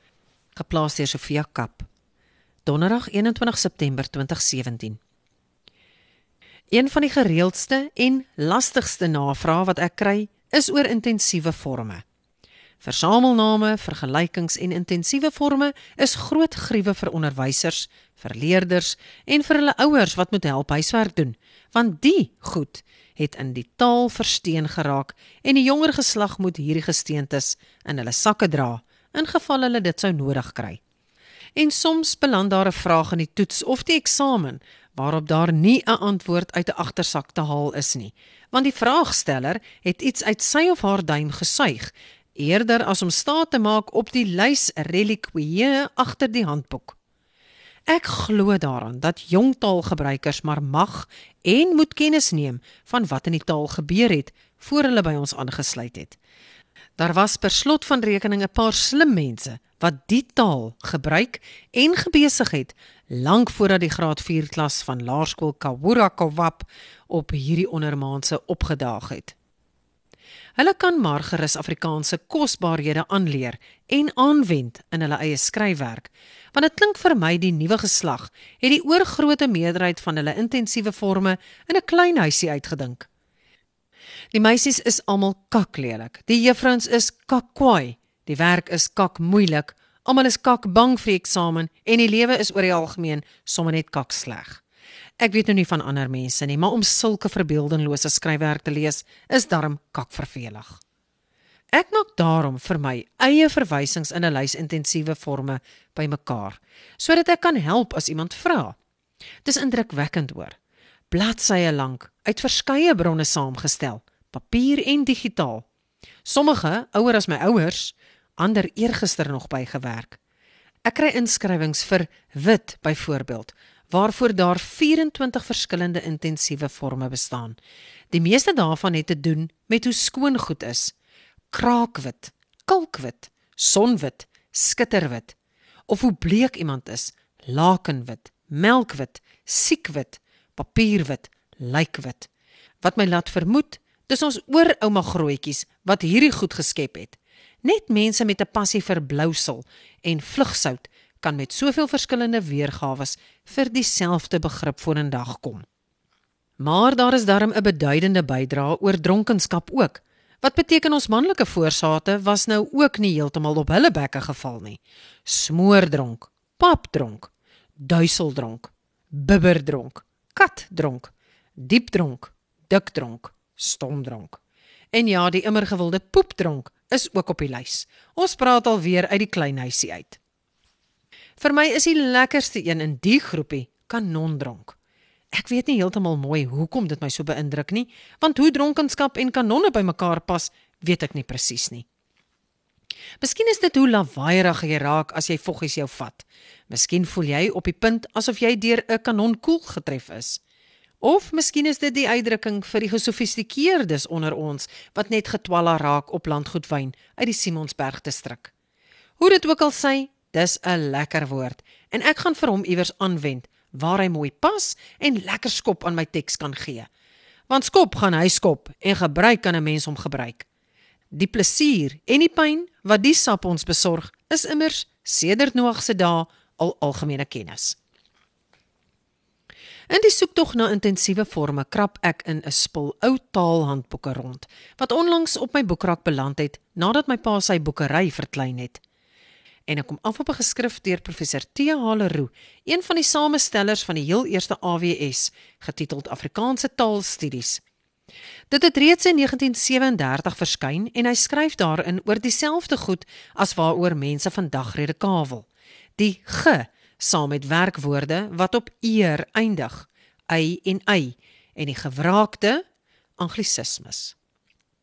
Geplaas deur Sofia Kap. Donderdag 21 September 2017. Een van die gereeldste en lastigste navrae wat ek kry, is oor intensiewe forme. Versamelname, vergelykings en intensiewe forme is groot gruwe vir onderwysers, vir leerders en vir hulle ouers wat moet help huiswerk doen, want die goed het in die taal versteen geraak en die jonger geslag moet hierdie gesteentes in hulle sakke dra in geval hulle dit sou nodig kry. En soms beland daar 'n vraag in die toets of die eksamen waarop daar nie 'n antwoord uit 'n agtersak te haal is nie, want die vraagsteller het iets uit sy of haar duim gesuig eerder as om staat te maak op die lys reliquieë agter die handboek. Ek glo daaraan dat jong taalgebruikers maar mag en moet kennis neem van wat in die taal gebeur het voor hulle by ons aangesluit het. Daar was per slot van rekening 'n paar slim mense wat die taal gebruik en gebesig het lank voordat die graad 4 klas van laerskool Kawura Kowap op hierdie ondermaanse opgedaag het. Hulle kan maar gerus Afrikaanse kosbarehede aanleer en aanwend in hulle eie skryfwerk. Want dit klink vir my die nuwe geslag het die oorgrootste meerderheid van hulle intensiewe forme in 'n klein huisie uitgedink. Die meisies is almal kaklelik. Die juffrouens is kakkwaai. Die werk is kak moeilik. Almal is kak bang vir eksamen en die lewe is oor die algemeen sommer net kak sleg. Ek weet nou nie van ander mense nie, maar om sulke verbeeldinglose skryfwerk te lees is darm kakvervelig. Ek maak daarom vir my eie verwysings in 'n lys intensiewe forme bymekaar sodat ek kan help as iemand vra. Dis indrukwekkend hoor. Bladsye lank uit verskeie bronne saamgestel, papier en digitaal. Sommige ouer as my ouers, ander eergister nog bygewerk. Ek kry inskrywings vir wit byvoorbeeld waarvoor daar 24 verskillende intensiewe forme bestaan. Die meeste daarvan het te doen met hoe skoon goed is. Kraakwit, kalkwit, sonwit, skitterwit of hoe bleek iemand is, lakenwit, melkwit, siekwit, papierwit, lykwit. Wat my laat vermoed, dis ons oorouma grootjies wat hierdie goed geskep het. Net mense met 'n passie vir blousel en vlugsout kan met soveel verskillende weergawe vir dieselfde begrip vorendag kom. Maar daar is darm 'n beduidende bydrae oor dronkenskap ook. Wat beteken ons manlike voorsate was nou ook nie heeltemal op hulle bekke geval nie. Smoordronk, papdronk, duiseldronk, bibberdronk, katdronk, diepdronk, dikdronk, stomdronk. En ja, die immer gewilde poepdronk is ook op die lys. Ons praat alweer uit die klein huisie uit. Vir my is die lekkerste een in die groepie kanondronk. Ek weet nie heeltemal mooi hoekom dit my so beïndruk nie, want hoe dronkenskap en kanonne bymekaar pas, weet ek nie presies nie. Miskien is dit hoe lawaaierig jy raak as jy voggies jou vat. Miskien voel jy op die punt asof jy deur 'n kanonkoel getref is. Of miskien is dit die uitdrukking vir die gesofistikeerdes onder ons wat net getwalla raak op landgoedwyn uit die Simonsberg distrik. Hoe dit ook al sy, Dis 'n lekker woord en ek gaan vir hom iewers aanwend waar hy mooi pas en lekker skop aan my teks kan gee. Want skop gaan hy skop en gebruik kan 'n mens hom gebruik. Die plesier en die pyn wat die sap ons besorg is immers sedert Noag se dae al algemene kennis. In die soektog na intensiewe forme krap ek in 'n spul ou taalhandboeke rond wat onlangs op my boekrak beland het nadat my pa sy boekery verklein het en ek kom af op 'n geskrif deur professor T. Haleroe, een van die samestellers van die heel eerste AWS, getiteld Afrikaanse Taalstudies. Dit het reeds in 1937 verskyn en hy skryf daarin oor dieselfde goed as waaroor mense vandag redekavel. Die ge saam met werkwoorde wat op eer eindig, y en y en die gewraakte anglisismes.